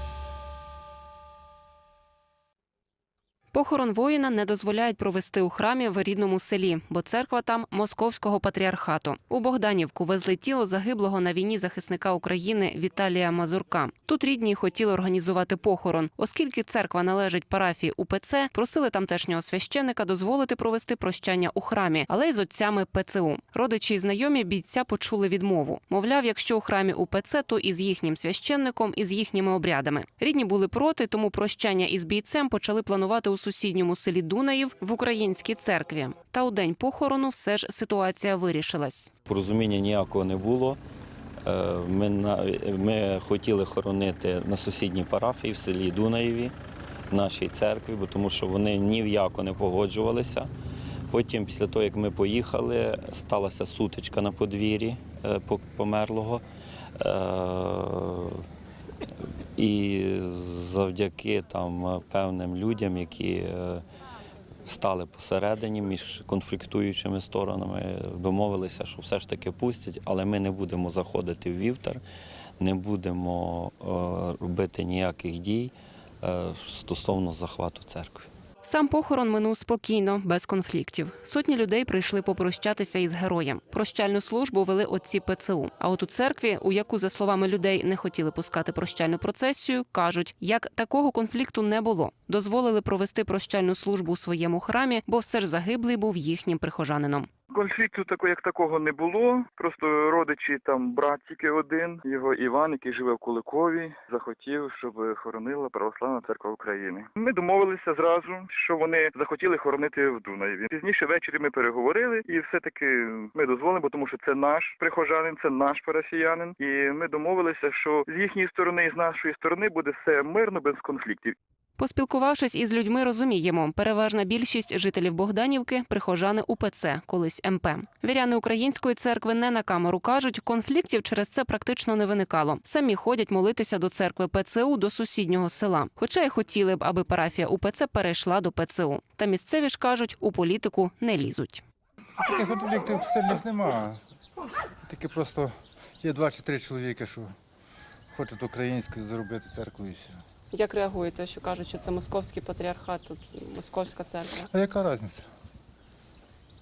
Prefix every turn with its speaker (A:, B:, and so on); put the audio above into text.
A: Похорон воїна не дозволяють провести у храмі в рідному селі, бо церква там московського патріархату. У Богданівку везли тіло загиблого на війні захисника України Віталія Мазурка. Тут рідні хотіли організувати похорон, оскільки церква належить парафії УПЦ, просили тамтешнього священика дозволити провести прощання у храмі, але й з отцями ПЦУ. Родичі й знайомі бійця почули відмову. Мовляв, якщо у храмі УПЦ, то і з їхнім священником, і з їхніми обрядами. Рідні були проти, тому прощання із бійцем почали планувати у сусідньому селі Дунаїв в українській церкві. Та у день похорону все ж ситуація вирішилась.
B: Порозуміння ніякого не було. Е, Ми, ми хотіли хоронити на сусідній парафії в селі Дунаєві, в нашій церкві, бо тому що вони ні в яко не погоджувалися. Потім, після того, як ми поїхали, сталася сутичка на подвір'ї е, померлого. І завдяки там певним людям, які е, стали посередині між конфліктуючими сторонами, домовилися, що все ж таки пустять, але ми не будемо заходити в вівтар, не будемо е, робити ніяких дій е, стосовно захвату церкви.
A: Сам похорон минув спокійно, без конфліктів. Сотні людей прийшли попрощатися із героєм. Прощальну службу вели отці ПЦУ. А от у церкві, у яку, за словами людей, не хотіли пускати прощальну процесію, кажуть, як такого конфлікту не було. Дозволили провести прощальну службу у своєму храмі, бо все ж загиблий був їхнім прихожанином.
C: Конфлікту такого як такого не було. Просто родичі там брат тільки один, його Іван, який живе в Куликові, захотів, щоб хоронила Православна церква України. Ми домовилися зразу, що вони захотіли хоронити в Дунаєві. Пізніше ввечері ми переговорили, і все-таки ми дозволимо, тому що це наш прихожанин, це наш парафіянин. І ми домовилися, що з їхньої сторони і з нашої сторони буде все мирно, без конфліктів.
A: Поспілкувавшись із людьми, розуміємо, переважна більшість жителів Богданівки прихожани УПЦ, колись МП. Віряни української церкви не на камеру кажуть, конфліктів через це практично не виникало. Самі ходять молитися до церкви ПЦУ до сусіднього села. Хоча й хотіли б, аби парафія УПЦ перейшла до ПЦУ. Та місцеві ж кажуть, у політику не лізуть.
D: Таких конфліктів сильних немає. Таке просто є два чи три чоловіка, що хочуть українською зробити церкву і все.
E: Як реагуєте, що кажуть, що це московський патріархат, тут московська церква?
D: А яка різниця?